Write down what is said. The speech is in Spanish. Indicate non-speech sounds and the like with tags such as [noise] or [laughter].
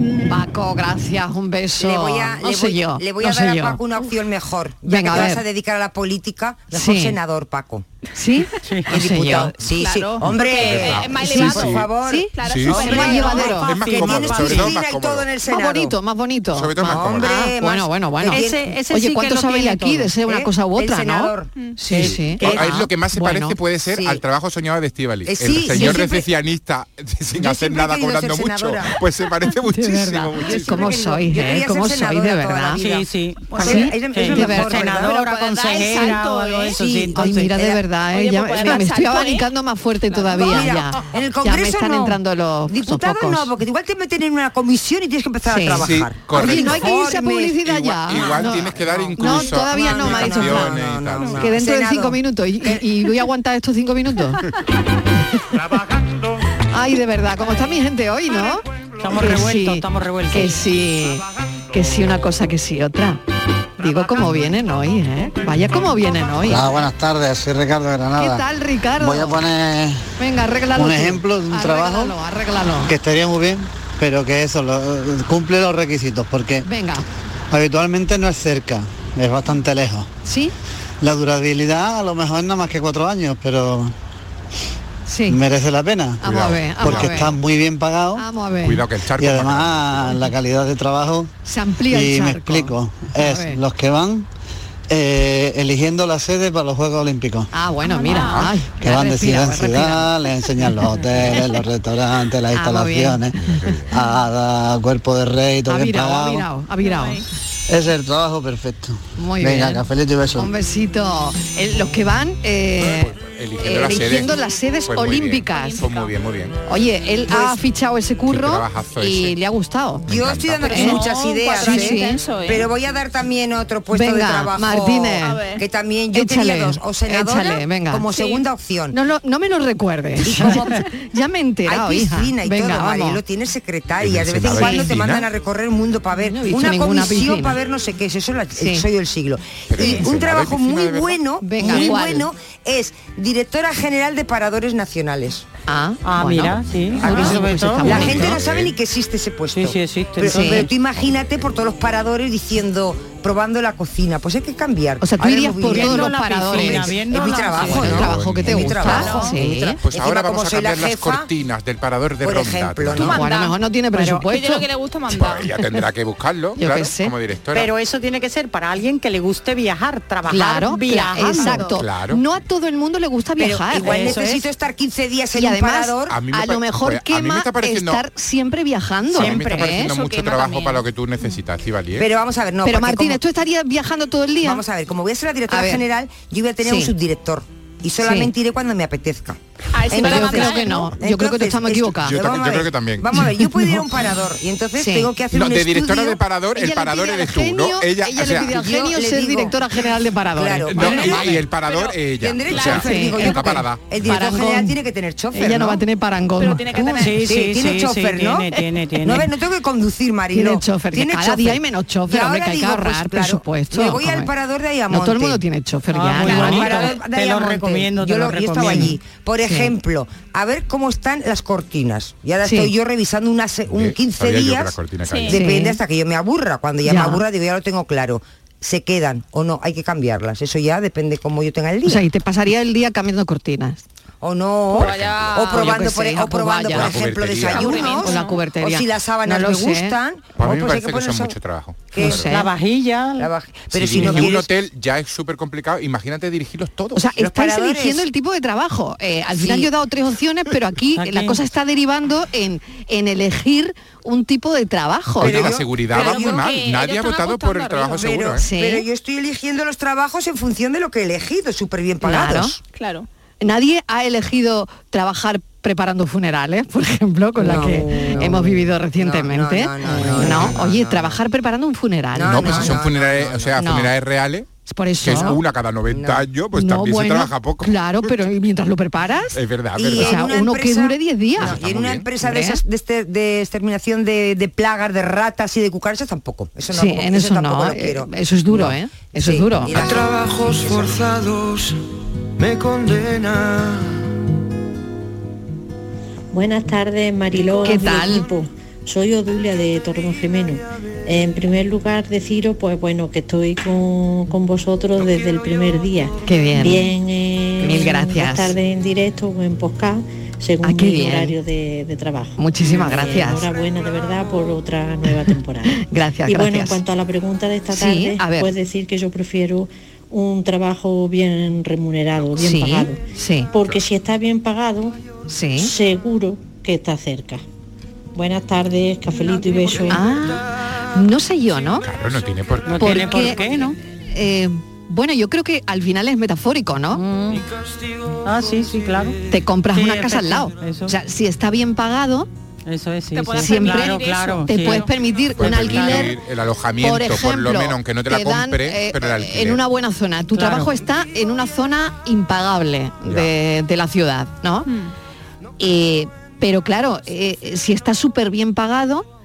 Paco, gracias, un beso. Le voy a, no le sé voy, yo. le voy no a sé dar yo. a Paco una opción mejor. Ya Venga, que a te ver. vas a dedicar a la política, mejor Sí. senador, Paco. ¿Sí? Y diputado. Sí, sí. Hombre, sí, por favor. Sí, Sí, Hombre, sí. más Sí. llevadero. Es más Que cómodo, tiene sobre su todo oficina más y cómodo. todo en el Senado. Más bonito, más bonito. Sobre todo más cómodo. Hombre, Ah, más- Bueno, bueno, bueno. Ese- ese Oye, sí ¿cuánto que lo sabéis tiene aquí de todo, ser una ¿eh? cosa u El otra, senador. no? Mm. Sí, sí. Ah, es lo que más se Bueno. parece puede ser Sí. al trabajo soñado de Estivali. Eh, sí, el yo señor siempre- recepcionista [laughs] sin hacer siempre he nada querido cobrando ser mucho. senadora. Pues se [laughs] parece verdad. muchísimo, Yo muchísimo. siempre he querido- ¿Cómo yo sois, quería eh? ser ¿Cómo sois, senadora de toda la verdad? vida. Sí, sí. Pues Sí, es- es lo sí, mejor, de ¿verdad? verdad, senadora, Pero para dar el consejera salto, o algo de ¿eh? eso. Sí. Sí, Ay, mira, de verdad, eh, ya- me, me estoy abanicando más fuerte todavía. Mira, ya. En el Ya Congreso me están no. entrando los Diputados sofocos. no, porque igual te meten en una comisión y tienes que empezar Sí. a trabajar. Sí, correcto. Oye, no hay que irse a publicidad Igual, ya. igual No, tienes que dar incluso No, todavía no, me ha dicho Fran. indicaciones y tal. Ah. Que dentro de cinco minutos. ¿Y, y- y voy a aguantar estos cinco minutos? Ay, de verdad, ¿cómo está mi gente hoy, no? Estamos Que revueltos, sí, estamos revueltos. Que sí, que sí una cosa, que sí otra. Digo, como vienen hoy, ¿eh? Vaya como vienen hoy. Hola, Ah, buenas tardes, soy Ricardo de ¿Qué Granada. tal, Ricardo? Voy a poner Venga, arréglalo un tú. ejemplo de un trabajo Arréglalo, arréglalo. que estaría muy bien, pero que eso lo- cumple los requisitos, porque Venga, habitualmente no es cerca, es bastante lejos. ¿sí? La durabilidad a lo mejor es nada más que cuatro años, pero sí. merece la pena, Vamos a ver, vamos porque a ver. está muy bien pagado Vamos a ver. Cuidado que el charco y además la calidad de trabajo Se amplía el y me charco. explico, A es ver. los que van eh, eligiendo la sede para los Juegos Olímpicos. Ah, bueno, mira. Ay, que ya van de respira, pues, ciudad en respira. ciudad, les [laughs] enseñan los hoteles, los restaurantes, las Ah, muy bien. Ah, instalaciones, a, a cuerpo de rey, todo Ha bien virado, ha pagado. virado, ha virado. Ese es el trabajo perfecto. oh. Muy Venga, bien. cafelito y besos. Un besito. El- los que van eh, pues, Eligiendo, las eligiendo sedes. las sedes Pues muy bien. olímpicas. Pues muy bien, muy bien. Oye, él ha fichado ese curro trabajazo y ese. le ha gustado. Yo estoy dando aquí ¿Eh? muchas ideas, Sí, ¿eh? sí. pero voy a dar también otro puesto de Venga, trabajo. Martínez. A que también yo tenía dos, o senadora échale, venga. como Sí. segunda opción. No, lo- no me lo recuerdes. [laughs] ya me he enterado, Hay hija. piscina y Venga, todo, vamos. Marielo tiene secretaria, ¿En el de vez en Senado hay cuando te piscina? mandan a recorrer el mundo para ver No he visto una ninguna comisión piscina. para ver no sé qué es, eso la- Sí. soy yo el siglo. Pero en el Y Senado hay un trabajo piscina, muy ¿de verdad? bueno, Venga, muy ¿cuál? bueno es directora general de Paradores Nacionales. Ah, Ah, mira, sí. ¿Has Ah, visto? sobre pues todo. La gente no sabe ni que existe ese puesto. Sí, sí, existe. Pero, Sí. pero tú imagínate por todos los paradores diciendo probando la cocina. Pues hay que cambiar. O sea, tú Ahora irías muy por bien. todos los paradores. es mi trabajo, el ¿no? trabajo que te Es mi gusta. trabajo. Sí. Es mi tra- Pues Encima, ahora vamos como a soy la cambiar las jefa, cortinas del parador de por Ronda. ejemplo, tú. ¿no? Tú O a lo mejor no tiene presupuesto. Yo lo que le gusta mandar. Ella tendrá que buscarlo, Yo claro, qué sé. como directora. Pero eso tiene que ser para alguien que le guste viajar, trabajar Claro, viajando. exacto. Claro. No a todo el mundo le gusta Pero viajar. igual necesito estar 15 días en y un además, parador. A, A mí me lo pa- mejor pues, a mí me quema está pareciendo- estar siempre viajando. A mí me está pareciendo ¿eh? mucho trabajo para lo que tú necesitas, Cibali. Pero vamos a ver, no. Pero porque Martínez, como- tú estarías viajando todo el día. Vamos a ver, como voy a ser la A directora ver. general, yo voy a tener Sí. un subdirector. Y solamente iré cuando me apetezca. Ah, eso Entonces- me lo creo que no. Yo creo que te estamos esto- equivocados. Yo Vamos también- a yo ver. creo que también. Vamos a ver, yo puedo [laughs] ir a un parador y entonces Sí. tengo que hacer No, un de directora estudio. de parador, el parador eres tú, ¿no? Ella, o sea, le pide al yo genio le ser digo- directora general de paradores. Claro, No, y- y el parador es ella. Tendré O sea, chofer, digo yo, en la porque parada. El director Parangón. general tiene que tener chofer, Ella no ¿no? va a tener parangón. Pero tiene que tener- Sí, sí, tiene sí, chofer, sí, ¿no? tiene, tiene, tiene. No, a ver, no tengo que conducir, Marilo. Tiene chofer, que cada día hay menos chofer, Y hombre, ahora que hay que digo, pues, claro, ahorrar presupuesto, Me voy joder. al parador de Ayamonte. No todo el mundo tiene chofer Ah, ya. muy ¿eh? Al bonito. parador de Te lo Ayamonte. recomiendo, te Yo, lo yo estaba recomiendo. allí. Por Sí. ejemplo, a ver cómo están las cortinas. Y ahora Sí. estoy yo revisando una se- un Oye, 15 sabía yo que la días. cortina Sí. caía. Sí. Depende hasta que yo me aburra. Cuando ya, Ya. me aburra, digo, ya lo tengo claro. Se quedan o no, hay que cambiarlas. Eso ya depende cómo yo tenga el día. O sea, y te pasaría el día cambiando cortinas. Oh, o no Por allá. o Yo probando qué por, sé, o pues probando vaya. por La ejemplo cubertería. desayunos O la cubertería. o si las sábanas No lo me sé. Pues a gustan mí oh, me pues parece hay que, eso es poner mucho trabajo. ¿Qué? Claro. sé. La vajilla. La baja- pero si si no dirigir un quieres hotel ya es súper complicado, imagínate dirigirlos todos. O sea, Los estáis paradores- eligiendo el tipo de trabajo. Eh, al final Sí. yo he dado tres opciones, [laughs] pero aquí Aquí. la cosa está derivando en, en elegir un tipo de trabajo. Oye, ¿no? la seguridad Claro, va muy porque mal. ellos Nadie ha están votado por el apostando trabajo arriba. seguro. pero, ¿eh? Sí. pero yo estoy eligiendo los trabajos en función de lo que he elegido súper bien pagados Claro. Nadie ha elegido trabajar preparando funerales, por ejemplo, con la No, que no. hemos vivido recientemente. No, no, no, no, no, no, oye, no, trabajar preparando un funeral. No, pues no, si son no, funerales, no, no, o sea, Ah, no. funerales reales, Es por eso. que es una cada 90 No. años, pues No, también bueno, se trabaja poco. Claro, pero ¿y mientras lo preparas, Es verdad, es Y verdad. O sea, en una uno que dure 10 días. No, Está y en muy una bien. empresa de Hombre. esas de, este- de exterminación de, de plagas, de ratas y de cucarachas tampoco. Eso no, sí, en eso, tampoco no. lo quiero. eh, Eso es duro, ¿eh? Eso Sí, es duro. y la- Trabajos forzados me condena. Buenas tardes, Mariló. ¿Qué y tal? equipo. Soy Odulia de Torrejimeno. En primer lugar, deciros, pues bueno, que estoy con, con vosotros desde el primer día. Qué bien. Bien, eh, Mil gracias. buenas tardes en directo o en podcast, según Ah, qué mi bien. horario de, de trabajo. Muchísimas Eh, gracias. enhorabuena, de verdad, por otra nueva temporada. Gracias, y bueno, en gracias. cuanto a la pregunta de esta Sí, tarde, a ver. pues decir que yo prefiero un trabajo bien remunerado, bien Sí, pagado. sí. Porque si está bien pagado, Sí. seguro que está cerca. Buenas tardes, cafelito y beso. ¿eh? Ah, no sé yo, ¿no? Claro, no tiene por qué. No tiene por qué, ¿no? Eh, bueno, yo creo que al final es metafórico, ¿no? Mm. Ah, sí, sí, claro. Te compras Sí, una casa al efecto, lado. eso. O sea, si está bien pagado, Eso es, sí. Te sí. puedes Siempre claro, permitir eso. claro. te sí. puedes permitir Puedes un alquiler. permitir el alojamiento, por, lo ejemplo, menos, aunque no te la dan, compres, eh, pero el alquiler. En una buena zona. Tu Claro. trabajo está en una zona impagable de, de la ciudad, ¿no? Eh, pero claro, eh, si está súper bien pagado,